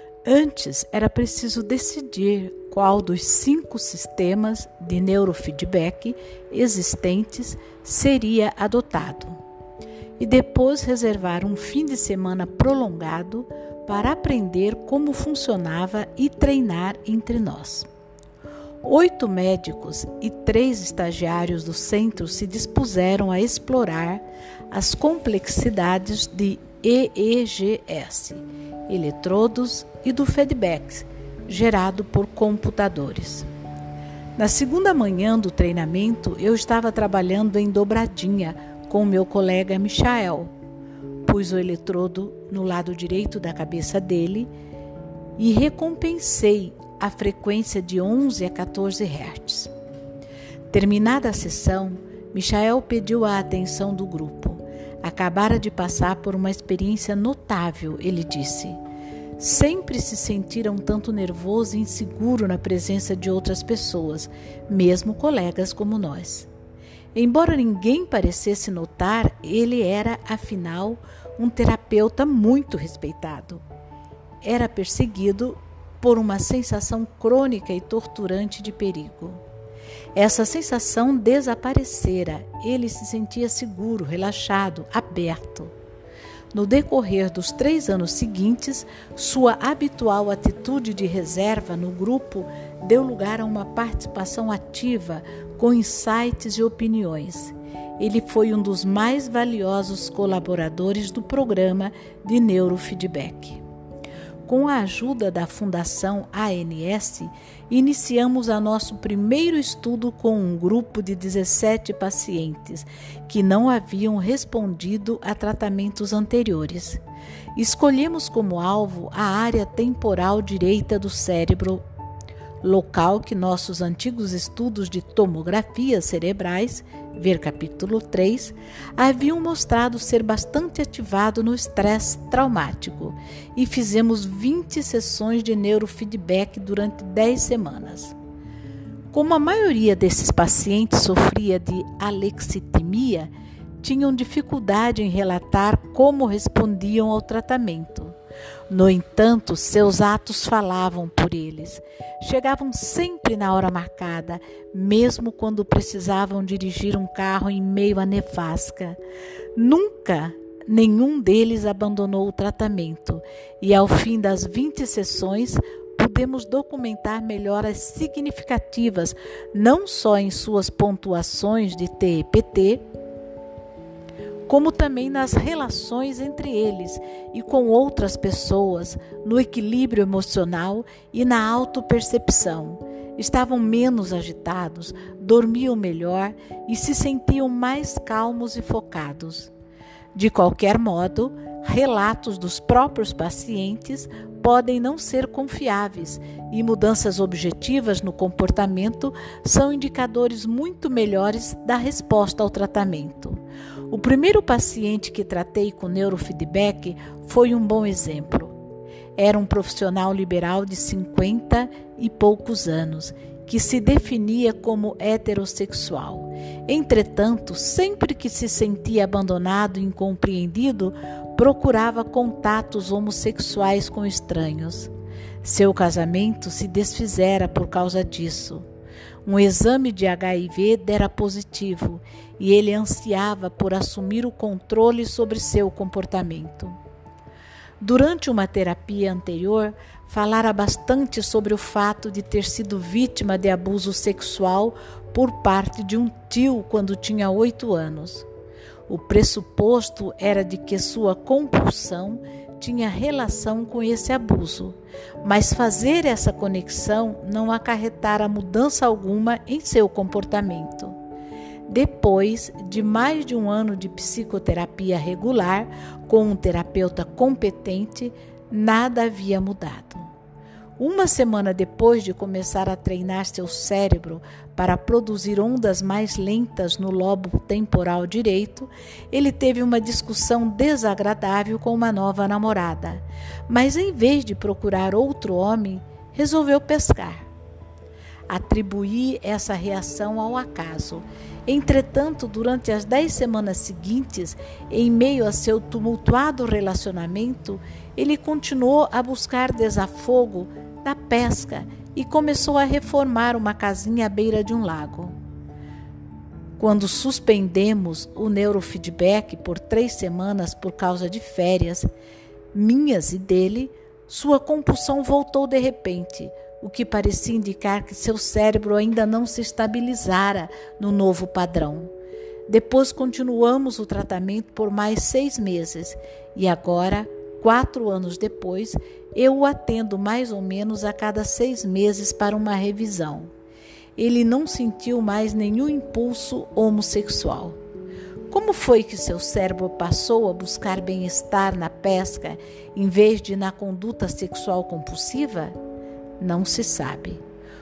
Antes era preciso decidir qual dos cinco sistemas de neurofeedback existentes seria adotado e depois reservar um fim de semana prolongado para aprender como funcionava e treinar entre nós. Oito médicos e três estagiários do centro se dispuseram a explorar as complexidades de EEGS, eletrodos e do feedback gerado por computadores. Na segunda manhã do treinamento, eu estava trabalhando em dobradinha com meu colega Michael. Pus o eletrodo no lado direito da cabeça dele e recompensei a frequência de 11 a 14 Hz. Terminada a sessão, Michael pediu a atenção do grupo. Acabara de passar por uma experiência notável, ele disse. Sempre se sentira um tanto nervoso e inseguro na presença de outras pessoas, mesmo colegas como nós. Embora ninguém parecesse notar, ele era, afinal, um terapeuta muito respeitado. Era perseguido por uma sensação crônica e torturante de perigo. Essa sensação desaparecera, ele se sentia seguro, relaxado, aberto. No decorrer dos três anos seguintes, sua habitual atitude de reserva no grupo deu lugar a uma participação ativa, com insights e opiniões. Ele foi um dos mais valiosos colaboradores do programa de neurofeedback. Com a ajuda da Fundação ANS, iniciamos a nosso primeiro estudo com um grupo de 17 pacientes que não haviam respondido a tratamentos anteriores. Escolhemos como alvo a área temporal direita do cérebro local que nossos antigos estudos de tomografias cerebrais, ver capítulo 3, haviam mostrado ser bastante ativado no estresse traumático e fizemos 20 sessões de neurofeedback durante 10 semanas. Como a maioria desses pacientes sofria de alexitimia, tinham dificuldade em relatar como respondiam ao tratamento. No entanto, seus atos falavam por eles. Chegavam sempre na hora marcada, mesmo quando precisavam dirigir um carro em meio à nevasca. Nunca nenhum deles abandonou o tratamento, e ao fim das 20 sessões, pudemos documentar melhoras significativas, não só em suas pontuações de TEPT, como também nas relações entre eles e com outras pessoas, no equilíbrio emocional e na autopercepção. Estavam menos agitados, dormiam melhor e se sentiam mais calmos e focados. De qualquer modo, relatos dos próprios pacientes podem não ser confiáveis e mudanças objetivas no comportamento são indicadores muito melhores da resposta ao tratamento. O primeiro paciente que tratei com neurofeedback foi um bom exemplo. Era um profissional liberal de 50 e poucos anos que se definia como heterossexual. Entretanto, sempre que se sentia abandonado e incompreendido, procurava contatos homossexuais com estranhos. Seu casamento se desfizera por causa disso. Um exame de HIV dera positivo e ele ansiava por assumir o controle sobre seu comportamento. Durante uma terapia anterior, falara bastante sobre o fato de ter sido vítima de abuso sexual por parte de um tio quando tinha oito anos. O pressuposto era de que sua compulsão tinha relação com esse abuso, mas fazer essa conexão não acarretara mudança alguma em seu comportamento. Depois de mais de um ano de psicoterapia regular, com um terapeuta competente, nada havia mudado. Uma semana depois de começar a treinar seu cérebro para produzir ondas mais lentas no lobo temporal direito, ele teve uma discussão desagradável com uma nova namorada. Mas em vez de procurar outro homem, resolveu pescar. Atribuí essa reação ao acaso. Entretanto, durante as dez semanas seguintes, em meio a seu tumultuado relacionamento, ele continuou a buscar desafogo na pesca e começou a reformar uma casinha à beira de um lago. Quando suspendemos o neurofeedback por três semanas por causa de férias, minhas e dele, sua compulsão voltou de repente, o que parecia indicar que seu cérebro ainda não se estabilizara no novo padrão. Depois continuamos o tratamento por mais seis meses e agora, quatro anos depois, eu o atendo mais ou menos a cada seis meses para uma revisão. Ele não sentiu mais nenhum impulso homossexual. Como foi que seu cérebro passou a buscar bem-estar na pesca em vez de na conduta sexual compulsiva? Não se sabe.